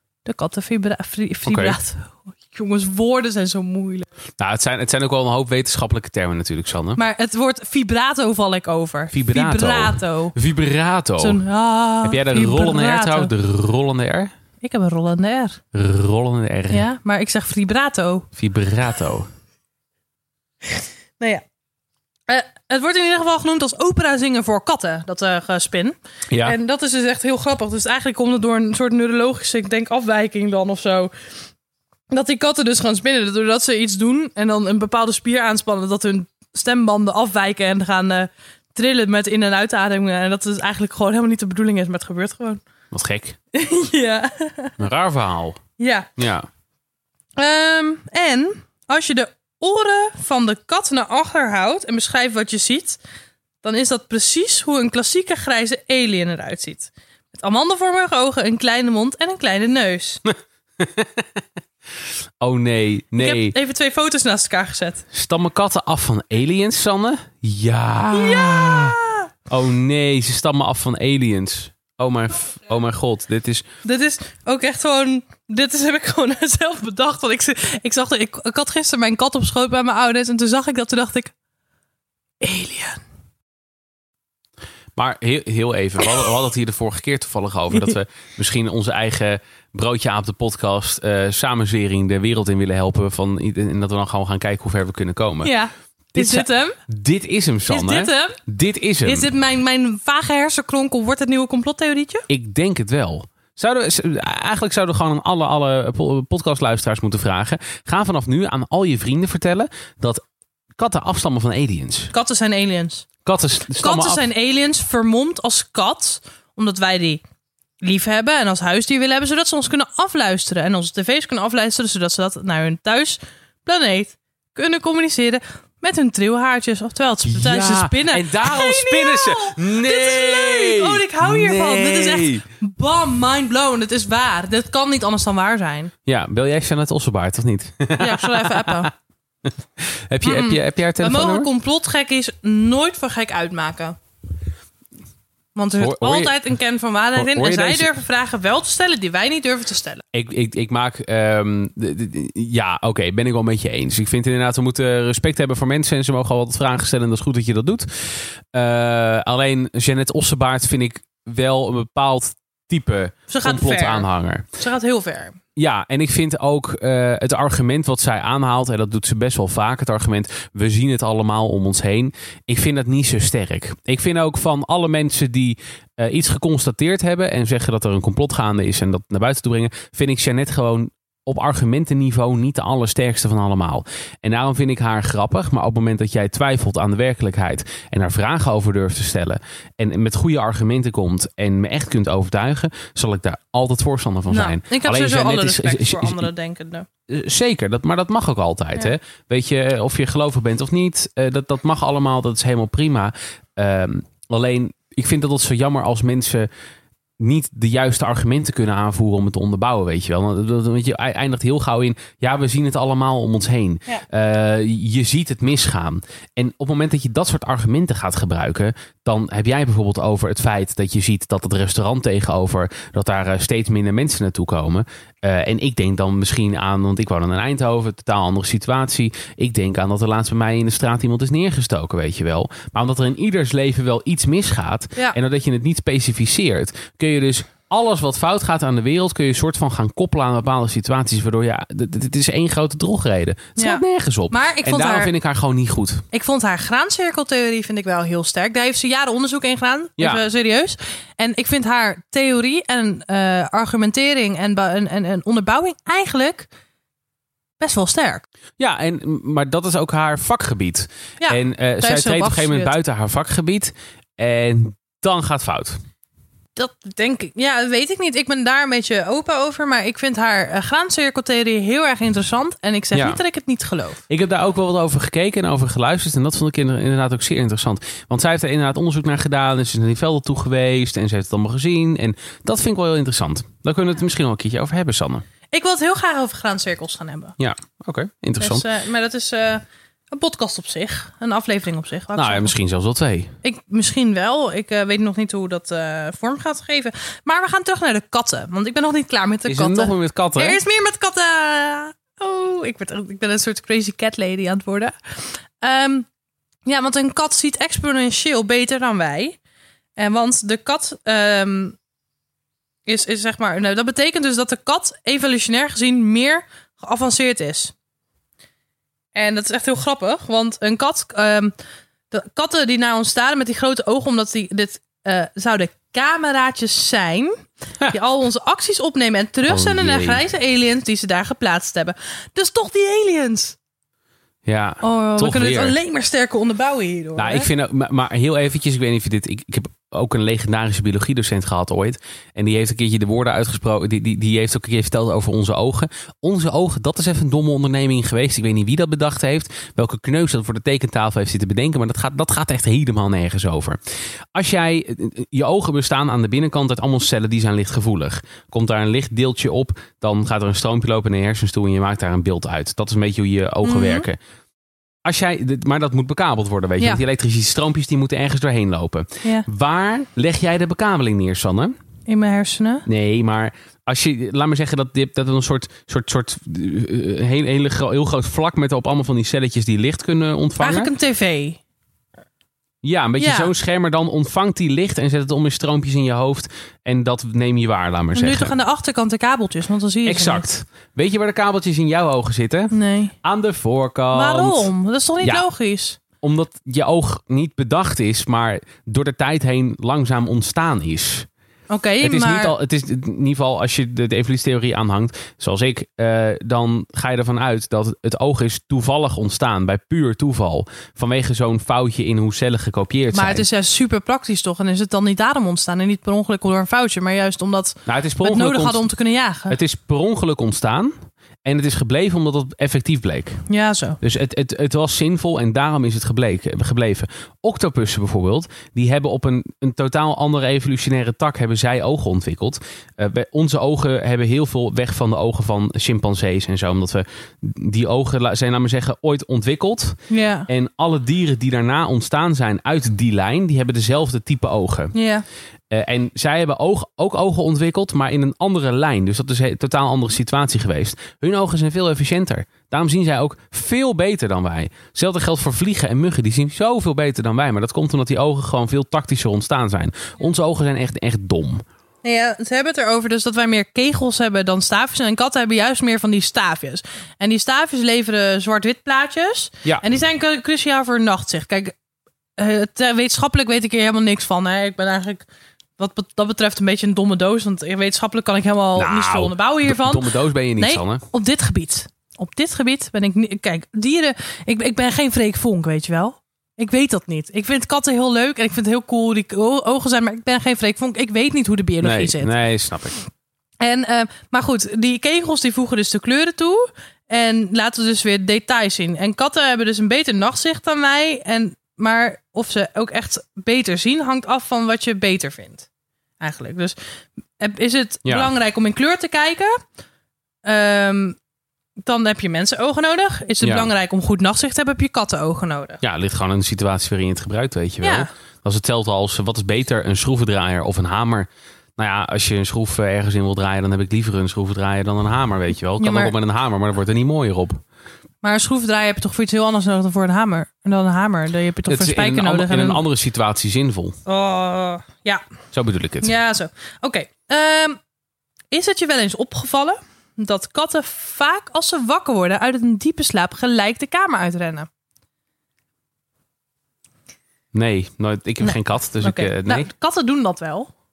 De kattenvibrato. Jongens, woorden zijn zo moeilijk. Nou, het zijn, het zijn ook wel een hoop wetenschappelijke termen natuurlijk, Sanne. Maar het woord vibrato val ik over. Vibrato. Vibrato. Vibrato. Zo'n, ah, Heb jij de vibrato. rollende R trouwens? De rollende R? Ik heb een rollende R. Rollende R. Ja, maar ik zeg vibrato. Vibrato. Nou ja. Eh, het wordt in ieder geval genoemd als opera zingen voor katten, dat eh gespin. Ja. En dat is dus echt heel grappig. Dus eigenlijk komt het door een soort neurologische, ik denk, afwijking dan of zo. Dat die katten dus gaan spinnen. Doordat ze iets doen en dan een bepaalde spier aanspannen, dat hun stembanden afwijken en gaan eh, trillen met in- en uitademingen. En dat het eigenlijk gewoon helemaal niet de bedoeling is, maar het gebeurt gewoon. Wat gek. ja. Een raar verhaal. Ja. Ja. Ehm, en als je de oren van de kat naar achter houdt en beschrijft wat je ziet, dan is dat precies hoe een klassieke grijze alien eruit ziet. Met amandelvormige ogen, een kleine mond en een kleine neus. Oh nee, nee. Ik heb even twee foto's naast elkaar gezet. Stammen katten af van aliens, Sanne? Ja. Ja. Oh nee, ze stammen af van aliens. Oh mijn, oh mijn god, dit is... Dit is ook echt gewoon. Dit is, heb ik gewoon zelf bedacht. Want ik, ik zag ik, ik had gisteren mijn kat op schoot bij mijn ouders. En toen zag ik dat. Toen dacht ik. Alien. Maar heel, heel even, we hadden, we hadden het hier de vorige keer toevallig over... dat we misschien onze eigen broodje aan de podcast... eh samenzwering de wereld in willen helpen. Van, en dat we dan gewoon gaan kijken hoe ver we kunnen komen. Ja. Dit is dit hem? Dit is hem, Is Sanne. dit hem? Dit is hem. Is dit mijn, mijn vage hersenkronkel? Wordt het nieuwe complottheorietje? Ik denk het wel. Zouden, eigenlijk zouden we gewoon aan alle, alle po- podcastluisteraars moeten vragen. Ga vanaf nu aan al je vrienden vertellen dat katten afstammen van aliens. Katten zijn aliens. Katten Katten af. zijn aliens vermomd als kat. Omdat wij die lief hebben en als huisdier willen hebben. Zodat ze ons kunnen afluisteren. En onze tv's kunnen afluisteren. Zodat ze dat naar hun thuisplaneet kunnen communiceren. Met hun trilhaartjes. Oftewel, het tijdens de spinnen. En daarom Geniaal! spinnen ze. Nee. Dit is leuk! Oh, ik hou hiervan. Dit is Nee. echt bam, mind blown. Het is waar. Dit kan niet anders dan waar zijn. Ja, bel jij Janet Osselbaard of niet? Ja, ik zal even appen. heb, je, heb, je, heb jij haar We mogen complotgekkies nooit voor gek uitmaken. Want er zit Hoor- hoor je- altijd een kern van waarheid in. En zij deze- durven vragen wel te stellen die wij niet durven te stellen. Ik, ik, ik maak. ehm, de- de- de- ja, oké, ben ik wel met je eens. Ik vind inderdaad, we moeten respect hebben voor mensen. En ze mogen al wat vragen stellen. En dat is goed dat je dat doet. Eh, alleen Jeannette Ossebaard vind ik wel een bepaald type Ze gaat complotaanhanger. Ze gaat heel ver. Ja, en ik vind ook eh, het argument wat zij aanhaalt, en dat doet ze best wel vaak, het argument, we zien het allemaal om ons heen. Ik vind dat niet zo sterk. Ik vind ook van alle mensen die eh, iets geconstateerd hebben en zeggen dat er een complot gaande is en dat naar buiten toe brengen, vind ik Jeannette gewoon op argumentenniveau niet de allersterkste van allemaal. En daarom vind ik haar grappig, maar op het moment dat jij twijfelt aan de werkelijkheid en daar vragen over durft te stellen en met goede argumenten komt en me echt kunt overtuigen, zal ik daar altijd voorstander van Nou, zijn. ik heb Alleen sowieso alle respect is- voor andere denkenden. eh, Zeker, dat, maar dat mag ook altijd. Ja. Hè? Weet je, eh, of je gelovig bent of niet, eh, dat, dat mag allemaal, dat is helemaal prima. Ehm, alleen, ik vind dat het zo jammer als mensen niet de juiste argumenten kunnen aanvoeren om het te onderbouwen, weet je wel. Want je eindigt heel gauw in, ja, we zien het allemaal om ons heen. Ja. Eh, je ziet het misgaan. En op het moment dat je dat soort argumenten gaat gebruiken, dan heb jij bijvoorbeeld over het feit dat je ziet dat het restaurant tegenover, dat daar eh, steeds minder mensen naartoe komen. Eh, en ik denk dan misschien aan, want ik woon in Eindhoven, totaal andere situatie. Ik denk aan dat er laatst bij mij in de straat iemand is neergestoken, weet je wel. Maar omdat er in ieders leven wel iets misgaat, Ja. en doordat je het niet specificeert, kun je dus alles wat fout gaat aan de wereld, kun je soort van gaan koppelen aan bepaalde situaties, waardoor ja, d- d- het is één grote drogreden. Het Ja. slaat nergens op. Maar ik en daarom haar- vind ik haar gewoon niet goed. Ik vond haar graancirkeltheorie vind ik wel heel sterk. Daar heeft ze jaren onderzoek in gedaan. Ja. Even serieus. En ik vind haar theorie en eh, argumentering en, en, en, en onderbouwing eigenlijk best wel sterk. Ja, en, maar dat is ook haar vakgebied. Ja, en eh, zij treedt op een gegeven moment buiten haar vakgebied. En dan gaat fout. Dat denk ik. Ja, dat weet ik niet. Ik ben daar een beetje open over. Maar ik vind haar uh, graancirkeltheorie heel erg interessant. En ik zeg Ja. niet dat ik het niet geloof. Ik heb daar ook wel wat over gekeken en over geluisterd. En dat vond ik inder- inderdaad ook zeer interessant. Want zij heeft er inderdaad onderzoek naar gedaan. En ze is naar die velden toe geweest. En ze heeft het allemaal gezien. En dat vind ik wel heel interessant. Daar kunnen we het misschien wel een keertje over hebben, Sanne. Ik wil het heel graag over graancirkels gaan hebben. Ja, oké. interessant. Dus, eh, maar dat is eh, een podcast op zich. Een aflevering op zich. nou ja, misschien zelfs wel twee. Ik, misschien wel. Ik eh, weet nog niet hoe dat eh, vorm gaat geven. Maar we gaan terug naar de katten. Want ik ben nog niet klaar met de Is er katten. nog meer met katten? hè? Er is meer met katten. Oh, ik ben, ik ben een soort crazy cat lady aan het worden. Ehm, ja, want een kat ziet exponentieel beter dan wij. En want de kat ehm, is, is zeg maar... Nou, dat betekent dus dat de kat evolutionair gezien meer geavanceerd is. En dat is echt heel grappig. Want een kat... ehm, de katten die naar ons staren met die grote ogen... omdat die, dit eh, zouden cameraatjes zijn... die al onze acties opnemen en terugzenden Oh, naar grijze aliens... die ze daar geplaatst hebben. Dus toch die aliens! Ja. Oh, we kunnen weer. het alleen maar sterker onderbouwen hierdoor. Nou, hè? ik vind maar, maar heel eventjes, ik weet niet of je dit. Ik, ik heb ook een legendarische biologiedocent gehad ooit. En die heeft een keertje de woorden uitgesproken. Die, die, die heeft ook een keer verteld over onze ogen. Onze ogen, dat is even een domme onderneming geweest. Ik weet niet wie dat bedacht heeft. Welke kneus dat voor de tekentafel heeft zitten bedenken. Maar dat gaat, dat gaat echt helemaal nergens over. Als jij. Je ogen bestaan aan de binnenkant uit allemaal cellen die zijn lichtgevoelig. Komt daar een lichtdeeltje op, dan gaat er een stroompje lopen naar je hersens toe en je maakt daar een beeld uit. Dat is een beetje hoe je ogen Mhm. werken. Als jij, maar dat moet bekabeld worden, weet je. Ja. Want die elektrische stroompjes die moeten ergens doorheen lopen. Ja, Waar leg jij de bekabeling neer, Sanne? in mijn hersenen. Nee, maar als je, laat maar zeggen dat dit dat er een soort, soort, soort eh, heel, hele, gro- heel groot vlak met op allemaal van die celletjes die licht kunnen ontvangen. Eigenlijk een tv. Ja, een beetje Ja. zo'n scherm, maar dan ontvangt die licht en zet het om in stroompjes in je hoofd. En dat neem je waar, laat maar zeggen. toch aan de achterkant de kabeltjes, want dan zie je Exact. Weet je waar de kabeltjes in jouw ogen zitten? Nee. Aan de voorkant. Waarom? Dat is toch niet Ja. logisch? Omdat je oog niet bedacht is, maar door de tijd heen langzaam ontstaan is. Oké, Het is maar... niet al, het is in ieder geval als je de, de evolutietheorie aanhangt, zoals ik, eh, dan ga je ervan uit dat het oog is toevallig ontstaan, bij puur toeval. Vanwege zo'n foutje in hoe cellen gekopieerd Maar zijn. het is juist super praktisch toch? En is het dan niet daarom ontstaan? En niet per ongeluk door een foutje, maar juist omdat nou, het is per we het nodig hadden ont- om te kunnen jagen. Het is per ongeluk ontstaan. En het is gebleven omdat het effectief bleek. Ja, zo. Dus het, het, het was zinvol en daarom is het gebleken, gebleven. Octopussen bijvoorbeeld, die hebben op een, een totaal andere evolutionaire tak hebben zij ogen ontwikkeld. Wij- onze ogen hebben heel veel weg van de ogen van chimpansees en zo. Omdat we die ogen zijn, laat maar zeggen, ooit ontwikkeld. Ja. En alle dieren die daarna ontstaan zijn uit die lijn, die hebben dezelfde type ogen. Ja. Eh, en zij hebben oog, ook ogen ontwikkeld, maar in een andere lijn. Dus dat is een totaal andere situatie geweest. Hun ogen zijn veel efficiënter. Daarom zien zij ook veel beter dan wij. Hetzelfde geldt voor vliegen en muggen. Die zien zoveel beter dan wij. Maar dat komt omdat die ogen gewoon veel tactischer ontstaan zijn. Onze ogen zijn echt, echt dom. Nee, ja, ze hebben het erover dus dat wij meer kegels hebben dan staafjes. En katten hebben juist meer van die staafjes. En die staafjes leveren zwart-wit plaatjes. Ja. En die zijn cru- cruciaal voor nachtzicht. Kijk, eh, het, eh, wetenschappelijk weet ik hier helemaal niks van. Hè. Ik ben eigenlijk wat dat betreft een beetje een domme doos. Want wetenschappelijk kan ik helemaal Nou, niet zoveel onderbouwen hiervan. Domme doos ben je niet, nee, Sanne. op dit gebied. Op dit gebied ben ik niet... Kijk, dieren... Ik, ik ben geen Freek Vonk, weet je wel. Ik weet dat niet. Ik vind katten heel leuk en ik vind het heel cool die ogen zijn. Maar ik ben geen Freek Vonk. Ik weet niet hoe de biologie Nee, zit. nee, snap ik. En, eh, maar goed, die kegels die voegen dus de kleuren toe. En laten dus weer details zien. En katten hebben dus een beter nachtzicht dan wij. En, maar of ze ook echt beter zien, hangt af van wat je beter vindt. Eigenlijk. Dus is het Ja. belangrijk om in kleur te kijken? Ehm, dan heb je mensenogen nodig. Is het Ja. belangrijk om goed nachtzicht te hebben? Heb je kattenogen nodig? Ja, het ligt gewoon in de situatie waarin je het gebruikt, weet je wel. Ja. Dat is hetzelfde als, wat is beter, een schroevendraaier of een hamer? Nou ja, als je een schroef eh, ergens in wil draaien, dan heb ik liever een schroevendraaier dan een hamer, weet je wel. Ja, kan maar- ook wel met een hamer, maar dat wordt er niet mooier op. Maar een schroevendraaier heb je toch voor iets heel anders nodig dan voor een hamer? En dan een hamer, dan heb je toch voor in spijker een, nodig. in en een andere situatie zinvol. Oh, ja, Zo bedoel ik het. ja, zo. Oké. Ehm, is het je wel eens opgevallen dat katten vaak als ze wakker worden uit een diepe slaap gelijk de kamer uitrennen? Nee, nooit, ik heb Nee. geen kat, dus ik... eh, nee, Nou, katten doen dat wel.